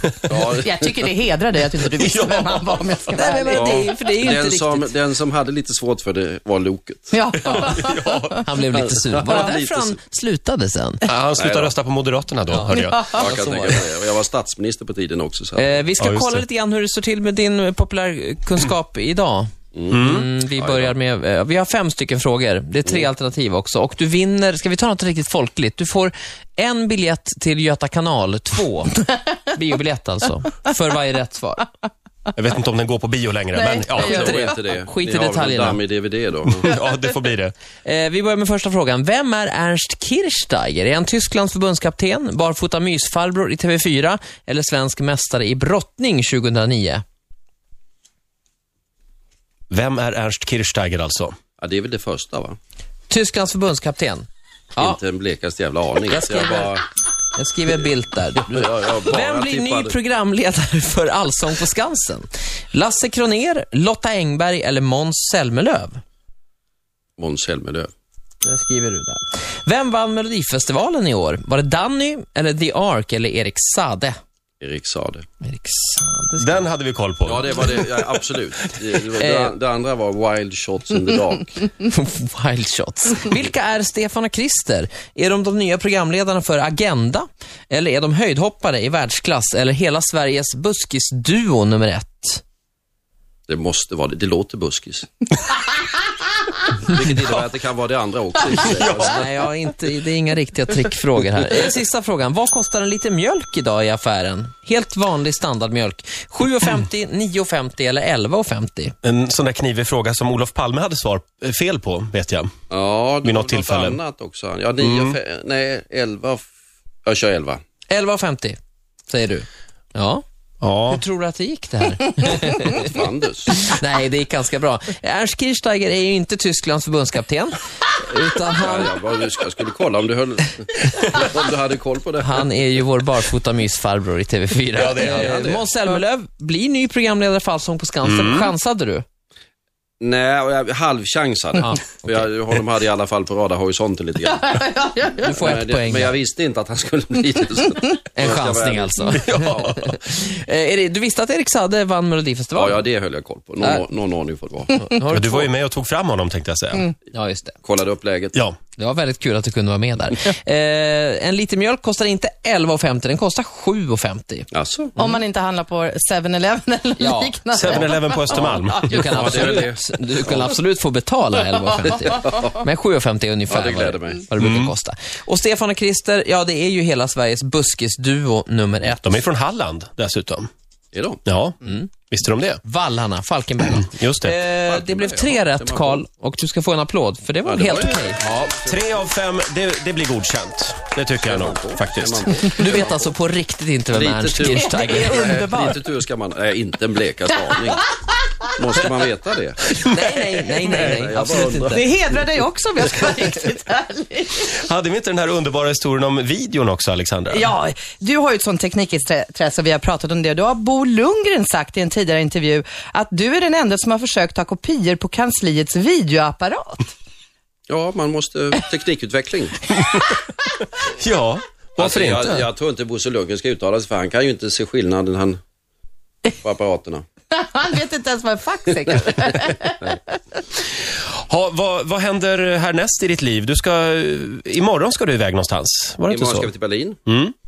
Ja. Jag tycker det hedrar dig att inte du visste vem han var om jag ska vara Nej, men, ärlig. men, det, är- för det är ju Den inte som, riktigt... den som hade lite svårt för det var Loket. Ja. Han blev lite sur. Var Ja, lite det därför sur. han slutade sen? Ja, han slutade rösta på Moderaterna då, hörde jag. Jag, kan tänka mig det. Och jag var statsminister på tiden också. Så att, Eh, vi ska Ja, just kolla det. lite grann hur det står till med din eh, populärkunskap idag. Mm, vi börjar med, eh, vi har fem stycken frågor. Det är tre Mm. alternativ också. Och du vinner, ska vi ta något riktigt folkligt? Du får en biljett till Göta kanal, två. Biobiljett alltså, för varje rätt svar. Jag vet inte om den går på bio längre, Nej, men ja, det gör tror det. inte det. Skit i Ni har väl en detaljerna. damm i DVD då. ja, det får bli det. Eh, vi börjar med första frågan. Vem är Ernst Kirchsteiger? Är han Tysklands förbundskapten, barfota mysfarbror i TV4 eller svensk mästare i brottning 2009? Vem är Ernst Kirchsteiger alltså? Ja, det är väl det första va? Tysklands förbundskapten. Ja, Inte en blekaste jävla aning. Jag Så jag skriver- bara, jag skriver Bildt där. jag, jag bara Vem blir ny tippade. programledare för Allsång på Skansen? Lasse Kroner, Lotta Engberg eller Måns Zelmerlöw? Måns Zelmerlöw. Det skriver du där. Vem vann Melodifestivalen i år? Var det Danny, eller The Ark eller Erik Sade? Erik Sade. Erik Sade. Den hade vi koll på. Ja, det var det. Ja, absolut. Det, det, var- Eh. det, det andra var Wild Shots in the Dark. Wild shots. Vilka är Stefan och Christer? Är de de nya programledarna för Agenda? Eller är de höjdhoppare i världsklass? Eller hela Sveriges buskisduo nummer ett? Det måste vara det. Det låter buskis. Vilket innebär att det kan vara det andra också. i och för sig. Nej, jag är inte, det är inga riktiga trickfrågor här. Eh, Sista frågan. Vad kostar en liter mjölk idag i affären? Helt vanlig standardmjölk. 7,50, 9,50 eller 11,50? En sån där knivig fråga som Olof Palme hade svar eh, fel på, vet jag. Ja, det Vid var något tillfälle. Mm. annat också. Ja, nio, fe- nej, elva. f- Jag kör elva. 11,50 säger du. Ja. Ja. Hur tror du att det gick det här? Fandus. Nej, det gick ganska bra. Ernst Kirchsteiger är ju inte Tysklands förbundskapten, utan han, Ja, jag, bara, jag skulle kolla om du, höll, om du hade koll på det. han är ju vår barfota mysfarbror i TV4. Ja, det är Eh, Måns Zelmerlöw blir ny programledare för Allsång på Skansen. Chansade du? Nej, och jag halvchansade. Ja, För jag, honom hade i alla fall på radarhorisonten lite grann. Du får men, ett det- poäng. men jag visste inte att han skulle bli det. Så. En chansning alltså. Ja. du visste att Erik Sade vann Ja, Melodifestivalen? ja, det höll jag koll på. Nej. Någon, någon aning får det vara. Nu har Men du Mm. du två. var ju med och tog fram honom, tänkte jag säga. ja, just det. Kollade upp läget. Ja. Det var väldigt kul att du kunde vara med där. Eh, en liter mjölk kostar inte 11,50, den kostar 7,50. Alltså, Om man inte handlar på 7-Eleven eller Ja, liknande. 7-Eleven på Östermalm. Du kan, Ja, det är väl absolut, du kan absolut få betala 11,50. Men 7,50 är ungefär Ja, det vad, gläder mig. Mm. vad det brukar kosta. Och Stefan och Christer, ja det är ju hela Sveriges buskisduo nummer ett. De är från Halland dessutom. är de? Ja, Mm. visste de det? Vallarna, Falkenberg. Just det. Eh, det blev tre rätt, Karl, och du ska få en applåd, för det var Ja, det helt var ju- okej. Ja, tre av fem, det, det blir godkänt. Det tycker jag nog, faktiskt. Du vet alltså på riktigt inte vem Lite Ernst tur. Kirchsteiger Det är? är Eh, underbart. Lite tur ska man... Nej, inte en blekaste aning. Måste man veta det? Nej, nej, nej, nej, nej, jag bara absolut undrar. Det inte. hedrar dig också om jag ska vara riktigt ärlig. Hade vi inte den här underbara historien om videon också, Alexandra? Ja, du har ju ett sånt teknikintresse, vi har pratat om det. Och Då har Bo Lundgren sagt i en tidigare intervju att du är den enda som har försökt ta kopior på kansliets videoapparat. Ja, man måste... Teknikutveckling. Ja, varför Alltså, inte? Jag, jag tror inte Bosse Lundgren ska uttala sig, för han kan ju inte se skillnaden han, på apparaterna. Han vet inte ens vad en fax är kanske. Ha, vad, vad händer härnäst i ditt liv? Du ska, eh, imorgon ska du iväg någonstans. Var det inte Imorgon så? Mm. ska vi till Berlin.